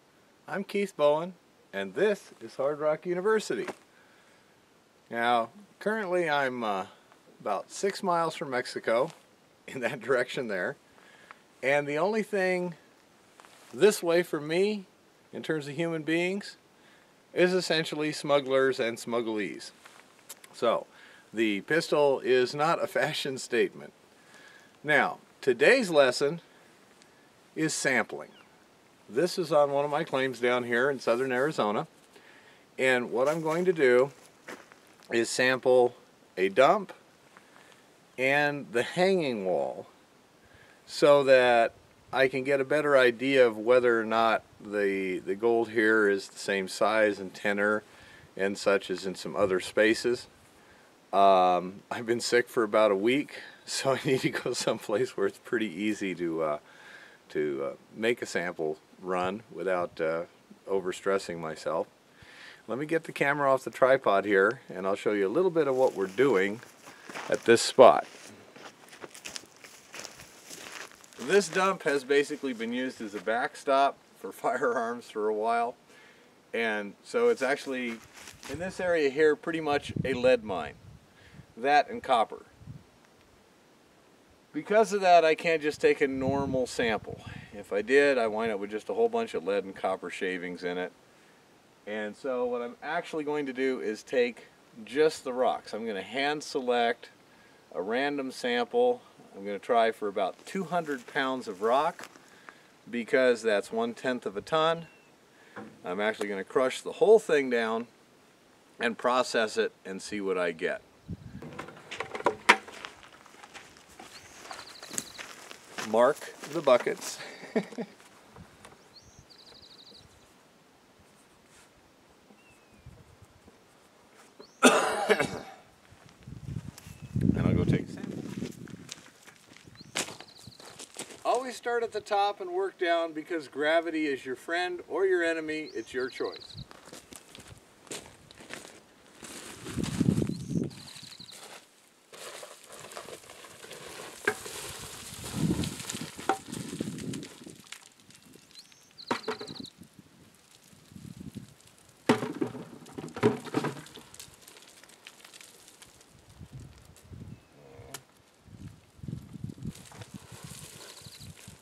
I'm Keith Bowen and this is Hard Rock University. Now currently I'm uh, about six miles from Mexico in that direction there and the only thing this way for me in terms of human beings is essentially smugglers and smugglees. So the pistol is not a fashion statement. Now today's lesson is sampling. This is on one of my claims down here in southern Arizona. And what I'm going to do is sample a dump and the hanging wall so that I can get a better idea of whether or not the, the gold here is the same size and tenor and such as in some other spaces. Um, I've been sick for about a week, so I need to go someplace where it's pretty easy to uh, to uh, make a sample run without uh, overstressing myself. Let me get the camera off the tripod here and I'll show you a little bit of what we're doing at this spot. This dump has basically been used as a backstop for firearms for a while and so it's actually in this area here pretty much a lead mine. That and copper. Because of that, I can't just take a normal sample. If I did, I wind up with just a whole bunch of lead and copper shavings in it. And so what I'm actually going to do is take just the rocks. I'm going to hand select a random sample. I'm going to try for about 200 pounds of rock because that's one tenth of a ton. I'm actually going to crush the whole thing down and process it and see what I get. Mark the buckets. and I'll go take a sample. Always start at the top and work down because gravity is your friend or your enemy. It's your choice.